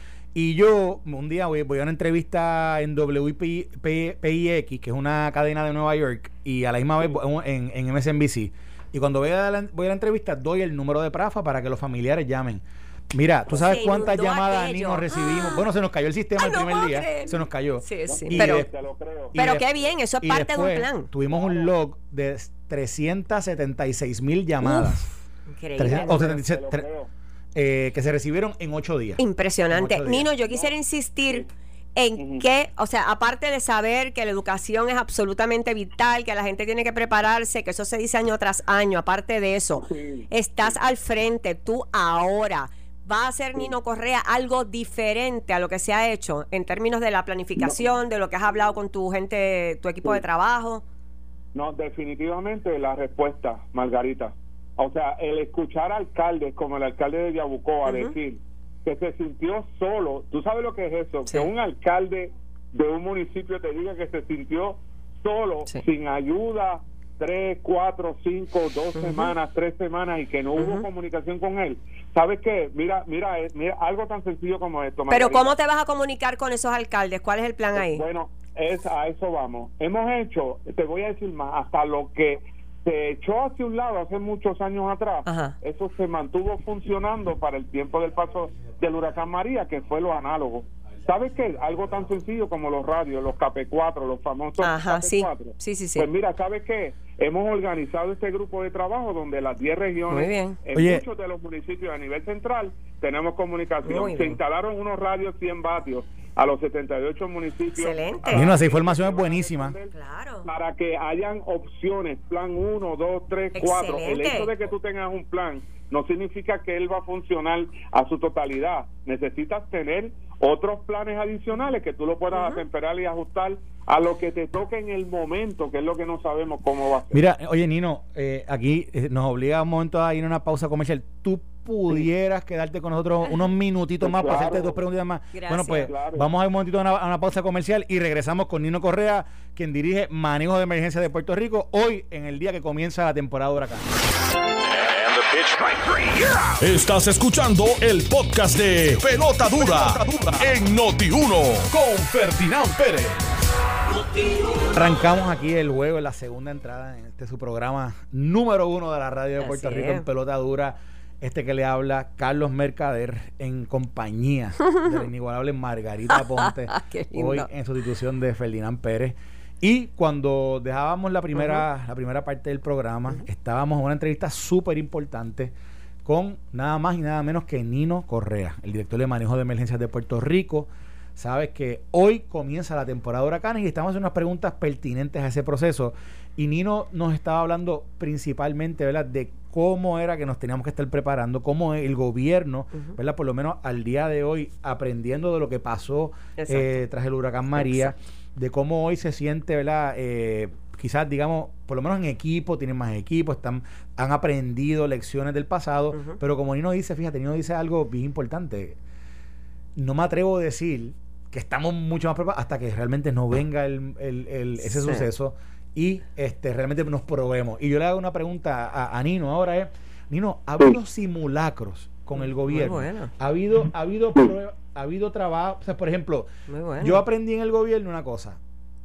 y yo un día voy, voy a una entrevista en WPIX, que es una cadena de Nueva York, y a la misma vez en, en MSNBC. Y cuando voy a, la, voy a la entrevista, doy el número de Prafa para que los familiares llamen. Mira, ¿tú sabes cuántas llamadas ni nos recibimos? Bueno, se nos cayó el sistema el primer día. Se nos cayó. Sí, sí. pero, pero qué bien, eso es parte de un plan. Tuvimos un log de 376 mil llamadas. increíble. Eh, que se recibieron en ocho días. Impresionante. Nino, yo quisiera insistir en que, o sea, aparte de saber que la educación es absolutamente vital, que la gente tiene que prepararse, que eso se dice año tras año, aparte de eso, estás al frente, tú ahora. ¿Va a hacer Nino Correa algo diferente a lo que se ha hecho en términos de la planificación, de lo que has hablado con tu gente, tu equipo de trabajo? No, definitivamente la respuesta, Margarita. O sea, el escuchar alcaldes como el alcalde de Yabucoa decir que se sintió solo, ¿tú sabes lo que es eso? Que un alcalde de un municipio te diga que se sintió solo, sin ayuda, tres, cuatro, cinco, dos semanas, tres semanas y que no hubo comunicación con él. ¿Sabes qué? Mira, mira, eh, mira, algo tan sencillo como esto. Pero ¿cómo te vas a comunicar con esos alcaldes? ¿Cuál es el plan ahí? Bueno, es, a eso vamos. Hemos hecho, te voy a decir más, hasta lo que se echó hacia un lado hace muchos años atrás, eso se mantuvo funcionando para el tiempo del paso del huracán María, que fue lo análogo. ¿Sabes qué? Algo tan sencillo como los radios, los KP4, los famosos Ajá, KP4. Sí, sí, sí, Pues mira, ¿sabes qué? Hemos organizado este grupo de trabajo donde las 10 regiones, en muchos de los municipios a nivel central, tenemos comunicación. Se instalaron unos radios 100 vatios a los 78 municipios. Excelente. esa información es buenísima. Claro. Para que hayan opciones, plan 1, 2, 3, 4. El hecho de que tú tengas un plan no significa que él va a funcionar a su totalidad. Necesitas tener otros planes adicionales que tú lo puedas atemperar y ajustar a lo que te toque en el momento, que es lo que no sabemos cómo va a ser. Mira, oye Nino, eh, aquí eh, nos obliga un momento a ir a una pausa comercial. ¿Tú pudieras quedarte con nosotros unos minutitos más para hacerte dos preguntas más? Bueno, pues vamos a un momentito a una, a una, pausa comercial y regresamos con Nino Correa, quien dirige Manejo de Emergencia de Puerto Rico, hoy en el día que comienza la temporada de huracán. Estás escuchando el podcast de Pelota Dura, en Noti1 con Ferdinand Pérez. Arrancamos aquí el juego en la segunda entrada en este su programa número uno de la radio de Puerto Rico en pelota dura. Este que le habla Carlos Mercader en compañía de la inigualable Margarita Ponte, hoy en sustitución de Ferdinand Pérez. Y cuando dejábamos la primera, la primera parte del programa, estábamos en una entrevista súper importante con nada más y nada menos que Nino Correa, el director de manejo de emergencias de Puerto Rico. Sabes que hoy comienza la temporada de huracanes y estamos haciendo unas preguntas pertinentes a ese proceso. Y Nino nos estaba hablando principalmente, ¿verdad?, de cómo era que nos teníamos que estar preparando, cómo el gobierno, ¿verdad?, por lo menos al día de hoy, aprendiendo de lo que pasó eh, tras el huracán María de cómo hoy se siente, ¿verdad? Eh, quizás, digamos, por lo menos en equipo, tienen más equipo, están, han aprendido lecciones del pasado, pero como Nino dice, fíjate, Nino dice algo bien importante. No me atrevo a decir que estamos mucho más preparados hasta que realmente no venga el, ese suceso y este realmente nos probemos. Y yo le hago una pregunta a, Nino ahora es, Nino, ¿ha habido simulacros con el gobierno? ¿Ha habido, ha habido pruebas? ha habido trabajo. O sea, por ejemplo, yo aprendí en el gobierno una cosa.